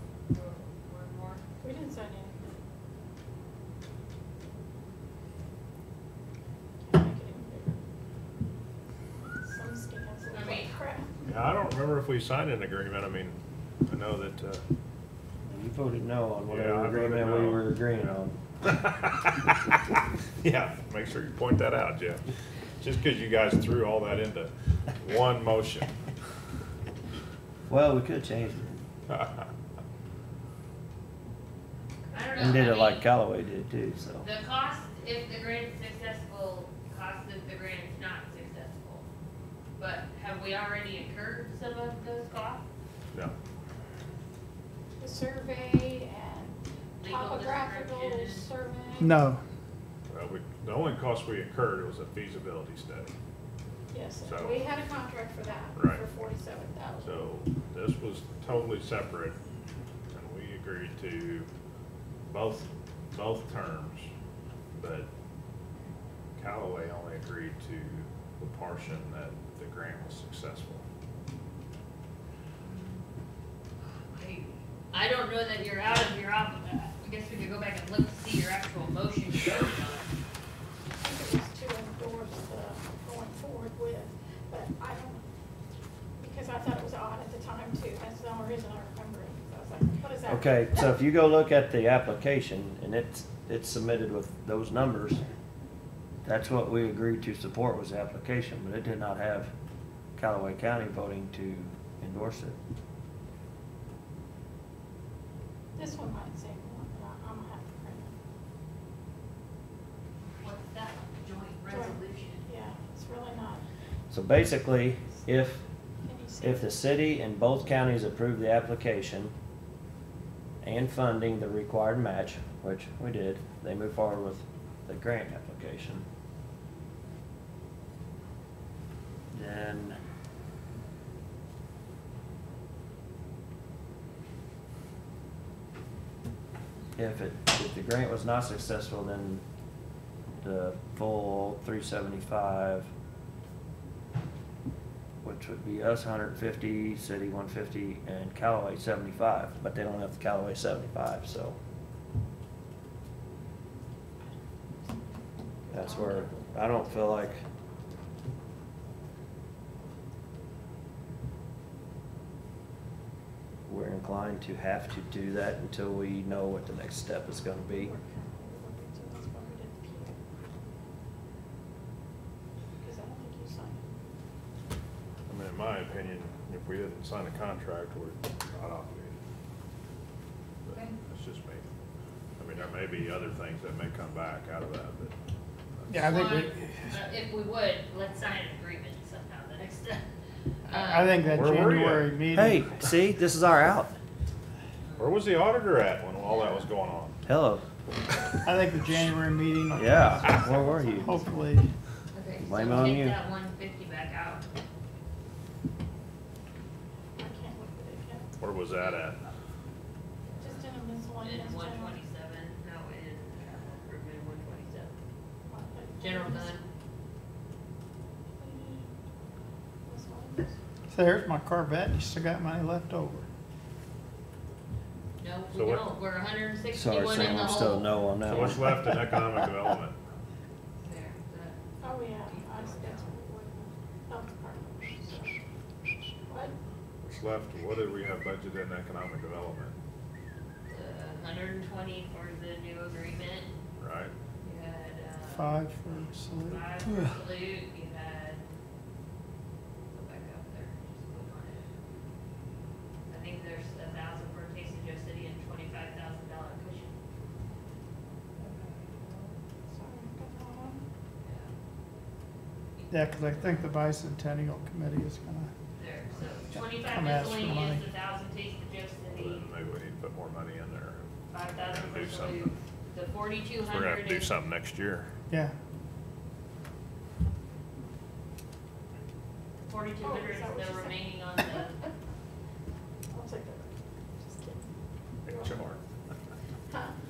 wonder if we sign an agreement, I mean, I know that, uh, You voted no on Yeah, I whatever voted agreement we no. were agreeing on. uh, yeah, make sure you point that out, Jeff. Just because you guys threw all that into one motion. Well, we could change it. I don't know. And did I it like mean, Callaway did too, so. The cost, if the grant's successful, cost if the grant's not successful. But have we already incurred some of those costs? No, the survey and Legal topographical description. survey. No, well, we, the only cost we incurred was a feasibility study. Yes, So- we had a contract for that, Right. for forty-seven thousand. So this was totally separate, and we agreed to both, both terms, but Callaway only agreed to the portion that the grant was successful. I- Oh, I don't know that you're out of your op, I guess we could go back and look to see your actual motion you voted on. I think it was to endorse the going forward with, but I don't, because I thought it was odd at the time too, that's the only reason I remember it, 'cause I was like, what is that? Okay, so if you go look at the application and it's, it's submitted with those numbers, that's what we agreed to support was the application, but it did not have Callaway County voting to endorse it. This one might say more, but I- I'm gonna have to print it. What's that, joint resolution? Yeah, it's really not, So basically, if, can you see? if the city and both counties approve the application and funding the required match, which we did, they move forward with the grant application. Then if it, if the grant was not successful, then the full three seventy-five which would be us hundred and fifty, city one fifty, and Callaway seventy-five, but they don't have the Callaway seventy-five, so that's where, I don't feel like. We're inclined to have to do that until we know what the next step is gonna be. We're currently working to, that's why we did the PO. Because I don't think you signed it. I mean, in my opinion, if we didn't sign a contract, we're not obligated. But Okay. That's just me. I mean, there may be other things that may come back out of that, but. yeah, I think, One, we- but If we would, let's sign an agreement somehow the next time. I I think that Where were you? January meeting. Hey, see, this is our out. Where was the auditor at when all that was going on? Hello, I think the January meeting. yeah, where were you? Hopefully, Okay, Blame so on take you. that one fifty back out. I can't look at it yet. Where was that at? Just in a miscellaneous In one general. twenty-seven, no, in capital improvement, one twenty-seven. fund. General fund, Miscellaneous. so there's my Corvette, you still got money left over. no, we So what- don't, we're hundred and Sorry, sixty-one in Sam, the I'm still hole. no on So that what's one. left in economic development? There, that- Oh, yeah, I see, that's what we would, health department. so. What? What's left, what did we have budgeted in economic development, the hundred and twenty for the new agreement, right? you had, uh. Five for salute. Five for salute, you had. Go back up there, just go on it. I think there's a thousand for Taste of Joe City and twenty-five thousand dollar cushion. Sorry, I got that one. Yeah, because I think the bicentennial committee is gonna, There, so twenty-five Come ask for miscellaneous, money. a thousand Taste of Joe Well, City, then Maybe we need to put more money in there. five thousand Gotta do for salute, something. the forty-two We're gonna have hundred to do something next year. yeah, Forty-two hundred Oh, is is that what the you said? remaining on the, I'll take that, just kidding. HR, Huh,